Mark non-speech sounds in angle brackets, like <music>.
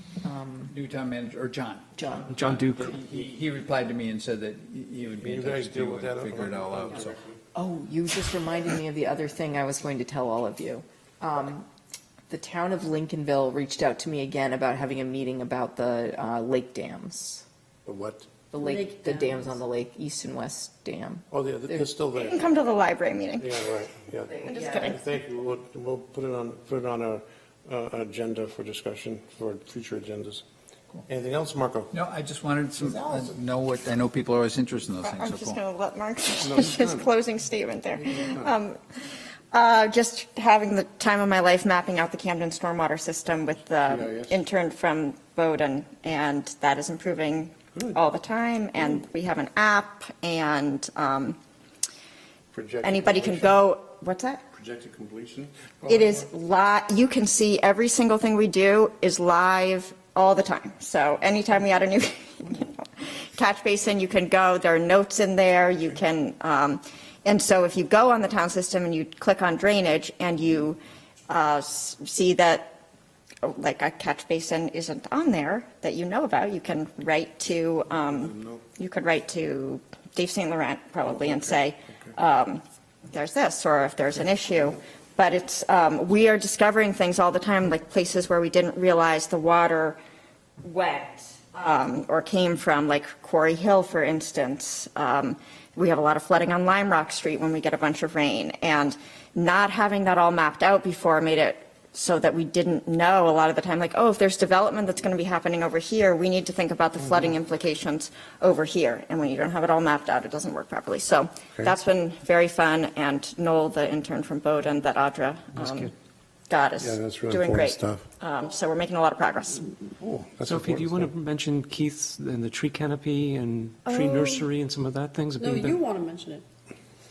Um, New town manager, or John? John, John Duke. Um, He, he replied to me and said that he would be You in touch guys with you deal with that. and figure it all out, so. oh, you just reminded me of the other thing I was going to tell all of you. Um, The town of Lincolnville reached out to me again about having a meeting about the uh, lake dams. The what? The lake, Lake the dams dams. on the lake, east and west dam. Oh, yeah, they're still You can there. come to the library meeting. Yeah, right, yeah. I'm just Yeah. kidding. Thank you. We'll, we'll put it on, put it on our, uh, agenda for discussion for future agendas. Anything else, Marco? No, I just wanted to uh, know what, I know people are always interested in those things, I'm so just cool. going to let Mark it's finish his done. closing statement there. Um, uh, Just having the time of my life mapping out the Camden stormwater system with the GIS. intern from Bowden, and that is improving Good. all the time, and we have an app, and um, Projected anybody can completion? go, what's that? Projected completion? It is li, you can see every single thing we do is live all the time. So anytime we add a new <laughs> catch basin, you can go, there are notes in there, you can, um, and so if you go on the town system and you click on drainage and you, uh, s- see that, oh, like a catch basin isn't on there that you know about, you can write to, um, you could write to Dave St. Laurent probably and say, um, there's this, or if there's an issue. But it's, um, we are discovering things all the time, like places where we didn't realize the water went um, or came from, like Quarry Hill, for instance. Um, We have a lot of flooding on Lime Rock Street when we get a bunch of rain. And not having that all mapped out before made it so that we didn't know a lot of the time, like, oh, if there's development that's going to be happening over here, we need to think about the flooding Mm-hmm. implications over here. And when you don't have it all mapped out, it doesn't work properly. So that's been very fun. And Noel, the intern from Bowdoin that Audra um, got, is Yeah, that's really doing important great. stuff. Um, So we're making a lot of progress. Oh, that's Sophie, do you important want to mention Keith's and the tree canopy and tree Oh. nursery and some of that things? No, you wanna mention it.